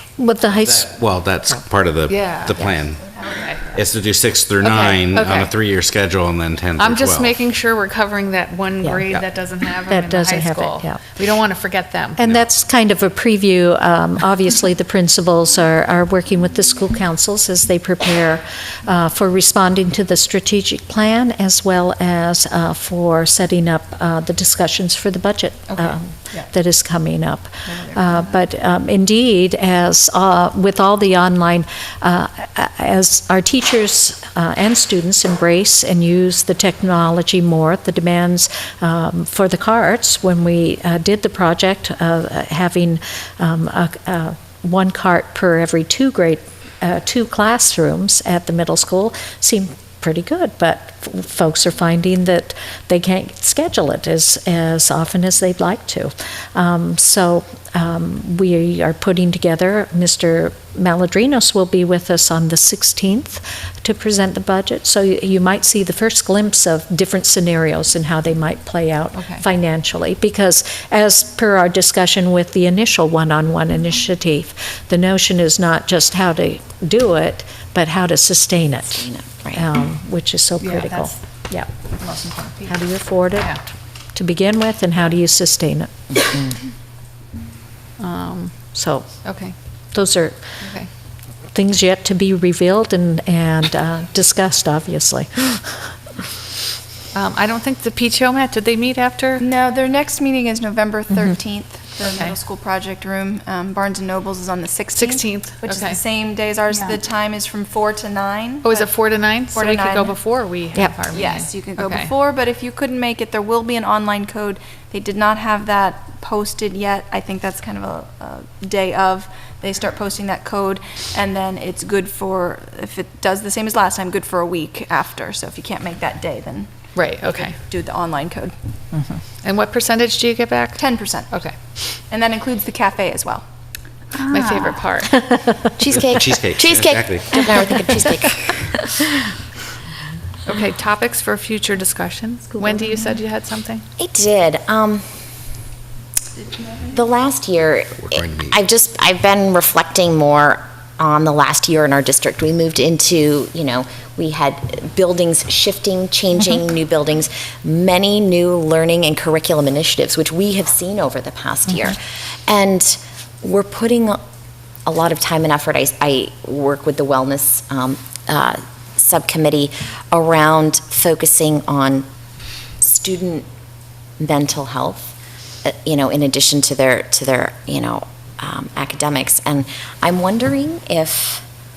But the high, s- That- Well, that's part of the, Yeah. the plan. Okay. Is to do six through Okay, nine on a okay. three-year schedule and then 10 through 12. I'm just making sure we're covering that one Yeah. grade Yeah. that doesn't have them That in the doesn't high have it, school. yeah. We don't want to forget them. and that's kind of a preview. Um, Obviously, the principals are, are working with the school councils as they prepare uh, for responding to the strategic plan as well as uh, for setting up uh, the discussions for the budget Okay. um, Yeah. that is coming up. Uh, But um, indeed, as, uh, with all the online, uh, a- as our teachers uh, and students embrace and use the technology more, the demands um, for the carts, when we uh, did the project, uh, having um, a- a- one cart per every two grade, uh, two classrooms at the middle school seemed pretty good, but f- folks are finding that they can't schedule it as, as often as they'd like to. Um, so um, we are putting together, Mr. Maladrinos will be with us on the 16th to present the budget. So you, you might see the first glimpse of different scenarios and how they might play out Okay. financially. Because as per our discussion with the initial one-on-one initiative, the notion is not just how to do it, but how to sustain it You know, right. um, which is so Yeah, critical. that's Yeah. the most important piece. How do you afford it Yeah. to begin with, and how do you sustain it? Um, So Okay, those are okay. things yet to be revealed and, and uh, discussed, obviously. Um, I don't think the PTO met, did they meet after? No, their next meeting is November 13th, the Mm-hmm. Okay. middle school project room. Um, Barnes and Noble's is on the 16th. 16th, Which is okay. the same day as ours. Yeah. The time is from 4 to 9. Oh, is it but- four to nine? Four to So we could go nine. before we have Yep. our meeting? Yes, you can go Okay. before, but if you couldn't make it, there will be an online code. They did not have that posted yet. I think that's kind of a, a day of. They start posting that code, and then it's good for, if it does the same as last time, good for a week after. So if you can't make that day, then Right, okay. do the online code. And what percentage do you get back? 10%. Okay, And that includes the cafe as well. my Ah. favorite part. Cheesecake. Cheesecake, Cheesecake. exactly. Now we're thinking cheesecake. Okay, topics for future discussion. Wendy, you said you had something? It did. Um, the last year, We're going to meet. I've just I've been reflecting more on the last year in our district. We moved into you know we had buildings shifting, changing, new buildings, many new learning and curriculum initiatives, which we have seen over the past year, and we're putting a lot of time and effort. I, I work with the wellness um, uh, subcommittee around focusing on student mental health, uh, you know, in addition to their to their you know um, academics. And I'm wondering if